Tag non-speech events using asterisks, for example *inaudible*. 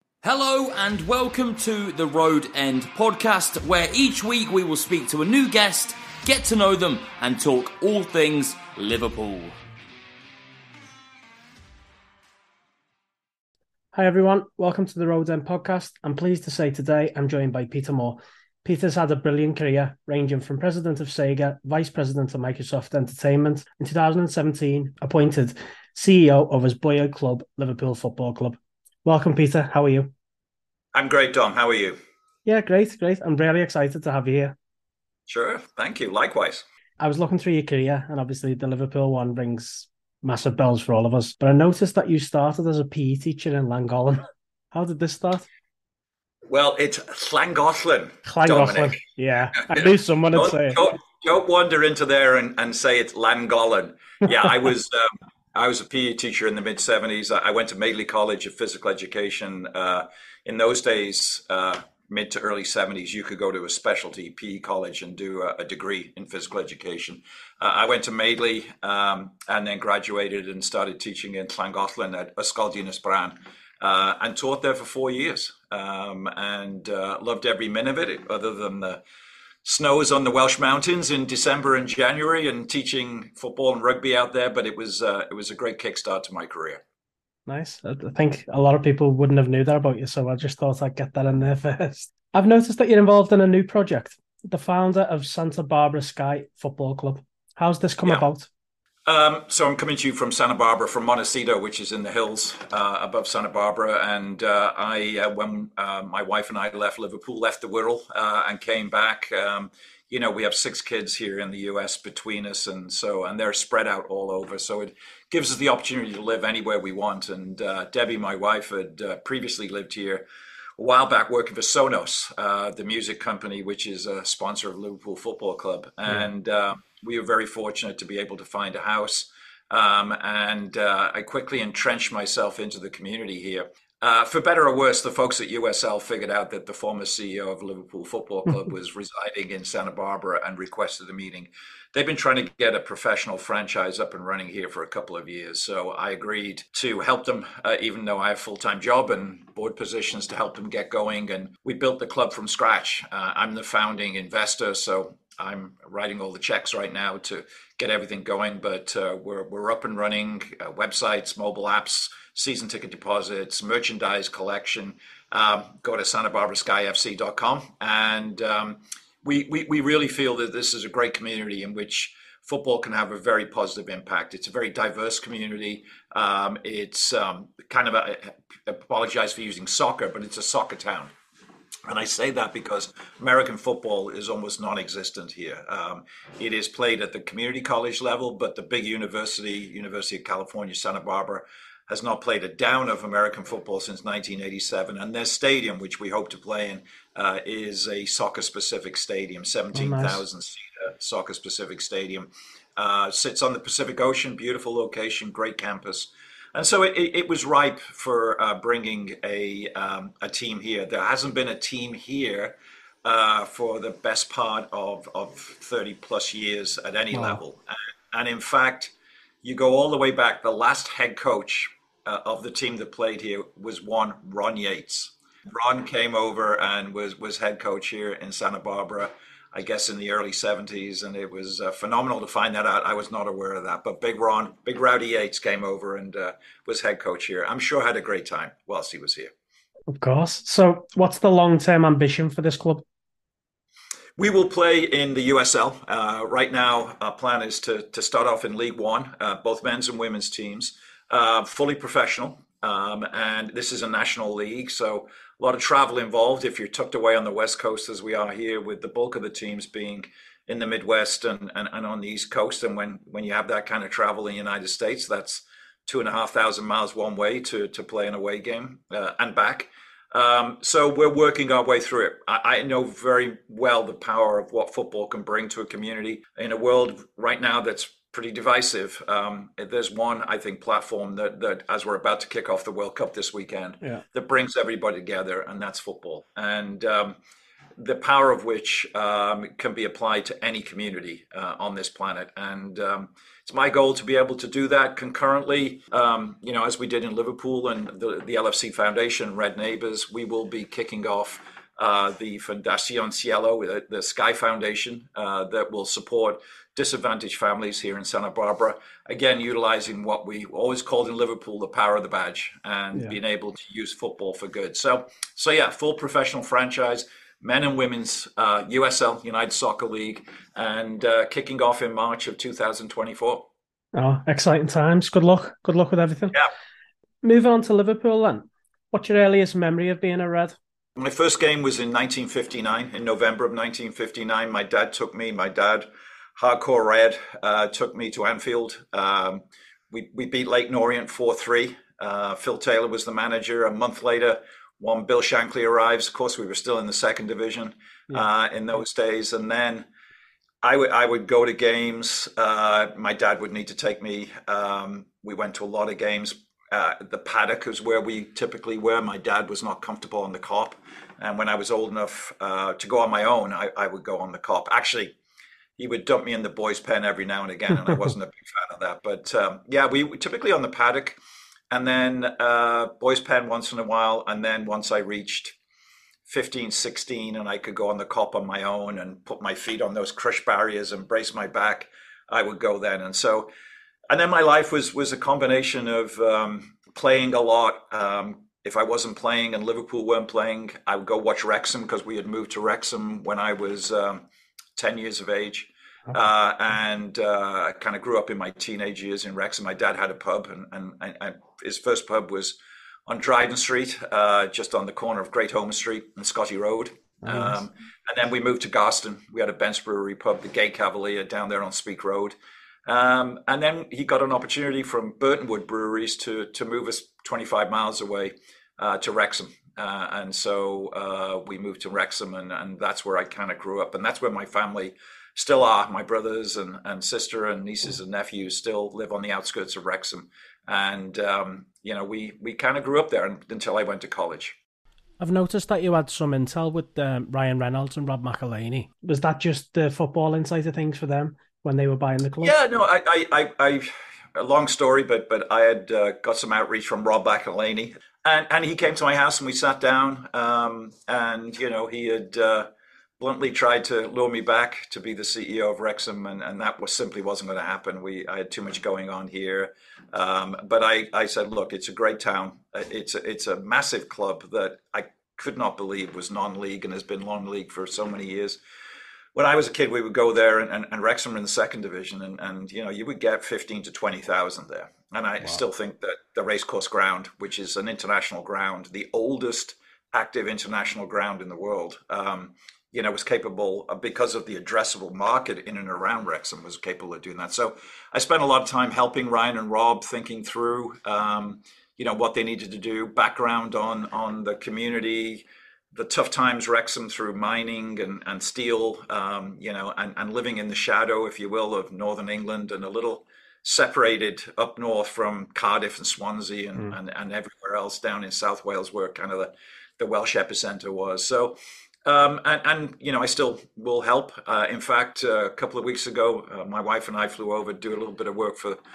Hello and welcome to the Road End podcast, where each week we will speak to a new guest, get to know them, and talk all things Liverpool. Hi everyone, welcome to the Road End podcast. I'm pleased to say today I'm joined by Peter Moore. Peter's had a brilliant career, ranging from president of Sega, vice president of Microsoft Entertainment, in 2017 appointed CEO of his boyhood club, Liverpool Football Club. Welcome, Peter. How are you? I'm great, Dom. How are you? Yeah, great, great. I'm really excited to have you here. Sure. Thank you. Likewise. I was looking through your career, and obviously the Liverpool one rings massive bells for all of us. But I noticed that you started as a PE teacher in Llangollen. *laughs* How did this start? Well, it's Llangollen. Llangollen. Yeah, I *laughs* knew someone would say. Don't, don't, wander into there and, and say it's Llangollen. Yeah, I was um, I was a PE teacher in the mid '70s. I went to Madeley College of Physical Education. Uh, in those days, uh, mid to early 70s, you could go to a specialty PE college and do a, a degree in physical education. Uh, I went to Madeley um, and then graduated and started teaching in Llangollen at Ysgol Bran uh, and taught there for four years um, and uh, loved every minute of it, other than the snows on the Welsh mountains in December and January and teaching football and rugby out there. But it was uh, it was a great kickstart to my career. Nice. I think a lot of people wouldn't have knew that about you, so I just thought I'd get that in there *laughs* first. I've noticed that you're involved in a new project, the founder of Santa Barbara Sky Football Club. How's this come yeah. about? Um, so I'm coming to you from Santa Barbara, from Montecito, which is in the hills uh, above Santa Barbara. And uh, I, uh, when uh, my wife and I left Liverpool, left the Wirral uh, and came back. Um, you know, we have six kids here in the U.S. between us, and so and they're spread out all over. So it gives us the opportunity to live anywhere we want. And uh, Debbie, my wife, had previously lived here a while back working for Sonos, the music company, which is a sponsor of Liverpool Football Club, and. Yeah we were very fortunate to be able to find a house. Um, and uh, I quickly entrenched myself into the community here. Uh, for better or worse, the folks at USL figured out that the former CEO of Liverpool Football Club *laughs* was residing in Santa Barbara and requested a meeting. They've been trying to get a professional franchise up and running here for a couple of years. So I agreed to help them, uh, even though I have a full time job and board positions to help them get going. And we built the club from scratch. Uh, I'm the founding investor. So I'm writing all the checks right now to get everything going, but uh, we're, we're up and running uh, websites, mobile apps, season ticket deposits, merchandise collection. Um, go to santabarbara.skyfc.com. And um, we, really feel that this is a great community in which football can have a very positive impact. It's a very diverse community. Um, it's kind of a, I apologize for using soccer, but it's a soccer town. And I say that because American football is almost non existent here. Um, it is played at the community college level, but the big university, University of California, Santa Barbara, has not played a down of American football since 1987. And their stadium, which we hope to play in, uh, is a soccer specific stadium, 17,000 oh, seat soccer specific stadium. Uh, sits on the Pacific Ocean, beautiful location, great campus. And so it, it was ripe for uh, bringing a, um, a team here. There hasn't been a team here uh, for the best part of, of 30 plus years at any wow. level. And, and, in fact, you go all the way back, the last head coach uh, of the team that played here was one Ron Yeats. Ron came over and was, was head coach here in Santa Barbara I guess, in the early 70s. And it was uh, phenomenal to find that out. I was not aware of that. But Big Ron, Big Rowdy Yates came over and uh, was head coach here. I'm sure had a great time whilst he was here. Of course. So, what's the long term ambition for this club? We will play in the USL. Uh, right now, our plan is to, to start off in League One, uh, both men's and women's teams, uh, fully professional. Um, and this is a national league, so a lot of travel involved if you're tucked away on the west coast as we are here with the bulk of the teams being in the midwest and, and, and on the east coast and when when you have that kind of travel in the united states that's two and a half thousand miles one way to to play an away game uh, and back um, so we're working our way through it. I, I, know very well the power of what football can bring to a community in a world right now that's pretty divisive. Um, there's one, I think, platform that, that as we're about to kick off the World Cup this weekend, yeah. that brings everybody together, and that's football. And um, the power of which um, can be applied to any community uh, on this planet. And um, it's my goal to be able to do that concurrently. Um, you know, as we did in Liverpool and the, the LFC Foundation, Red Neighbors, we will be kicking off uh, the Fundación Cielo, the, the Sky Foundation, uh, that will support disadvantaged families here in Santa Barbara. Again, utilizing what we always called in Liverpool the power of the badge and yeah. being able to use football for good. So, so yeah, full professional franchise men and women's uh, USL United Soccer League, and uh, kicking off in March of 2024. Oh, exciting times! Good luck. Good luck with everything. Yeah. Moving on to Liverpool, then. What's your earliest memory of being a Red? My first game was in 1959, in November of 1959. My dad took me. My dad, hardcore Red, uh, took me to Anfield. Um, we we beat Leyton Orient four three. Uh, Phil Taylor was the manager. A month later, one Bill Shankly arrives. Of course, we were still in the second division yeah. uh, in those days, and then I would I would go to games. Uh, my dad would need to take me. Um, we went to a lot of games. Uh, the paddock is where we typically were. My dad was not comfortable on the Kop, and when I was old enough uh, to go on my own, I, I would go on the Kop. Actually, he would dump me in the boys' pen every now and again, and I wasn't a big fan of that. But um, yeah, we typically on the paddock and then uh, boys pen once in a while and then once i reached 15 16 and i could go on the Kop on my own and put my feet on those crush barriers and brace my back i would go then. And so and then my life was was a combination of um, playing a lot. Um, if i wasn't playing and liverpool weren't playing i would go watch wrexham because we had moved to wrexham when i was um, 10 years of age uh, and uh, I kind of grew up in my teenage years in Wrexham. My dad had a pub, and, and, and his first pub was on Dryden Street, uh, just on the corner of Great Ormond Street and Scotty Road. Nice. Um, and then we moved to Garston. We had a Bent's Brewery pub, the Gay Cavalier, down there on Speke Road. Um, and then he got an opportunity from Burtonwood Breweries to to move us 25 miles away uh, to Wrexham. Uh, and so uh, we moved to Wrexham, and, and that's where I kind of grew up. And that's where my family still are. My brothers and, and sister and nieces and nephews still live on the outskirts of Wrexham. And, um, you know, we, we kind of grew up there until I went to college. I've noticed that you had some intel with um, Ryan Reynolds and Rob McElhenney. Was that just the football inside of things for them when they were buying the club? Yeah, no, I, I, I, I a long story, but but I had uh, got some outreach from Rob McElhenney, and and he came to my house and we sat down, um, and you know he had. Uh, bluntly tried to lure me back to be the CEO of Wrexham, and, and that was simply wasn't going to happen. We I had too much going on here, um, but I, I said, look, it's a great town. It's a, it's a massive club that I could not believe was non-league and has been non-league for so many years. When I was a kid, we would go there, and, and, and Wrexham were in the second division, and, and you know you would get fifteen to twenty thousand there. And I wow. still think that the racecourse ground, which is an international ground, the oldest active international ground in the world, um, you know, was capable of, because of the addressable market in and around Wrexham was capable of doing that. So I spent a lot of time helping Ryan and Rob thinking through, um, you know, what they needed to do, background on on the community, the tough times Wrexham through mining and, and steel, um, you know, and, and living in the shadow, if you will, of Northern England and a little separated up north from Cardiff and Swansea and, mm. and, and everywhere else down in South Wales where kind of the, the Welsh epicenter was. So um, and, and, you know, I still will help. Uh, in fact, uh, a couple of weeks ago, uh, my wife and I flew over to do a little bit of work for